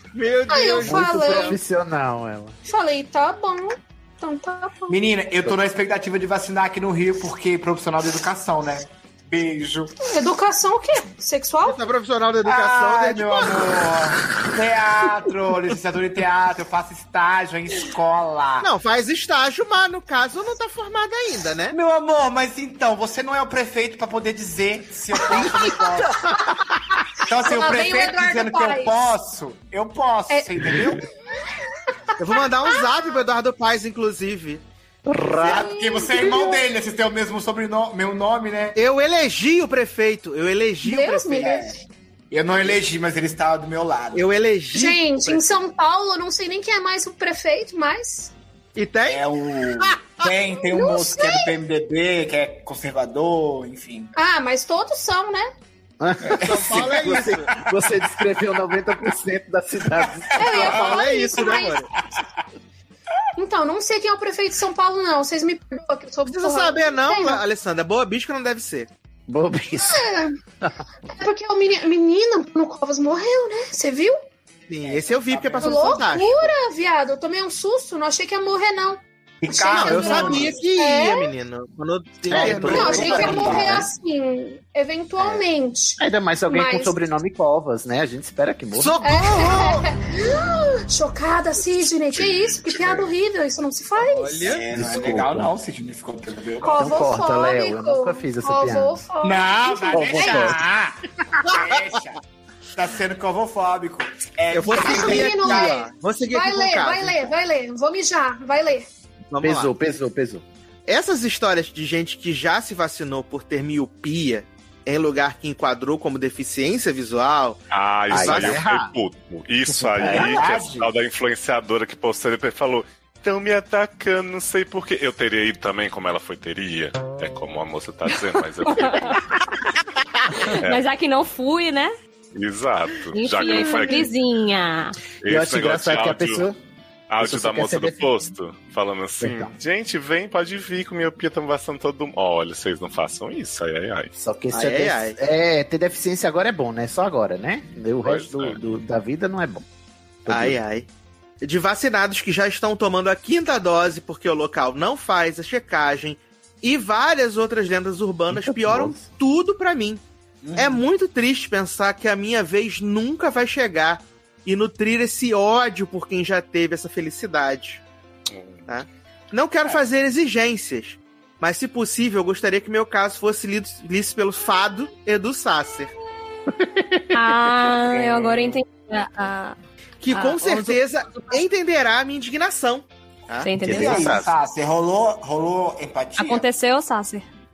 Meu Aí eu Deus. falo- Muito Falei. profissional ela. falei, tá bom. Então tá bom. Menina, eu tô na expectativa de vacinar aqui no Rio, porque profissional da educação, né? Beijo. Educação o quê? Sexual? Essa profissional da educação, Ai, né? meu amor. Teatro, licenciatura em teatro, eu faço estágio em escola. Não, faz estágio, mas no caso não tá formada ainda, né? Meu amor, mas então, você não é o prefeito pra poder dizer se eu posso ou não posso. Então, assim, Lá o vem o prefeito Eduardo dizendo que Paes. eu posso, eu posso, É. você entendeu? Eu vou mandar um zap pro Eduardo Paes, inclusive. Ah, Porque você é irmão dele, né? Vocês têm o mesmo sobrenome, meu nome, né? Eu elegi o prefeito. Eu elegi Deus o me prefeito. livre. Eu não elegi, mas ele estava do meu lado. Eu elegi. o Gente, em prefeito. São Paulo, eu não sei nem quem é mais o prefeito, mas. E tem? É o. Tem, tem um Não moço que é do PMDB, que é conservador, enfim. Ah, mas todos são, né? São Paulo é isso. Você, você descreveu 90% da cidade. Eu ia São Paulo falar é isso, isso, né, mas. mano? Então, não sei quem é o prefeito de São Paulo, não. Vocês me perdoam que eu sou Não precisa burra. saber, não, Tem, né? Alessandra. Boa bicha não deve ser. Bobice. É porque o meni- menino no Covas morreu, né? Você viu? Sim, esse eu vi porque passou no Tá Fantástico. Loucura, viado. Eu tomei um susto, não achei que ia morrer, não. Não, Ricardo, Ah, eu sabia que ia, menino. Quando É, Não, achei que ia Não, morrer né? assim, eventualmente. Ainda mais alguém com Mas- sobrenome Covas, né? A gente espera que morra. Socorro! É. Chocada, Sidney. Que isso? Que piada horrível. Isso não se faz. Olha. É, não é Desculpa. legal, não, Sidney ficou entendeu? Então corta, Léo, eu nunca fiz essa piada. Covofóbico. Não, vai Não, deixar. Deixa. Tá sendo covofóbico. É, Eu vou seguir aqui, Menino, ó. lê. Vou seguir Vai aqui ler, com o vai caso. ler, vai ler. Vou mijar, vai ler. Vamos lá. pesou, pesou, pesou. Essas histórias de gente que já se vacinou por ter miopia em lugar que enquadrou como deficiência visual, Ah, isso Ai, aí tá eu errado. fiquei puto. Isso aí, É que é verdade. o tal da influenciadora que postou depois falou. Estão me atacando, não sei porquê. Eu teria ido também como ela foi, teria. É como a moça tá dizendo, mas eu teria. Mas já que não fui, né? Exato. Já que não foi Enfim, essa aqui. grisinha. Esse E eu negócio acho de engraçado que a áudio, pessoa. áudio pessoa da só quer moça ser do definida. posto, falando assim, Então. gente, vem, pode vir, com miopia, estamos vacinando todo mundo. Olha, vocês não façam isso, ai, ai, ai. Só que esse Ai, é, de- ai, ai. é, ter deficiência agora é bom, né? Só agora, né? O Pois resto do- é. do- da vida não é bom. ai ai. De vacinados que já estão tomando a quinta dose porque o local não faz a checagem e várias outras lendas urbanas Quinta pioram dose. tudo pra mim. É muito triste pensar que a minha vez nunca vai chegar e nutrir esse ódio por quem já teve essa felicidade. né? Não quero fazer exigências, mas se possível, eu gostaria que meu caso fosse lido, lido pelo fado Edu Sasser, Ah, eu agora entendi. Ah, que Ah, com onde- certeza entenderá a minha indignação. você E entendeu? aí, É Engraçado. Sassi, tá, rolou, rolou empatia? Aconteceu, Sassi?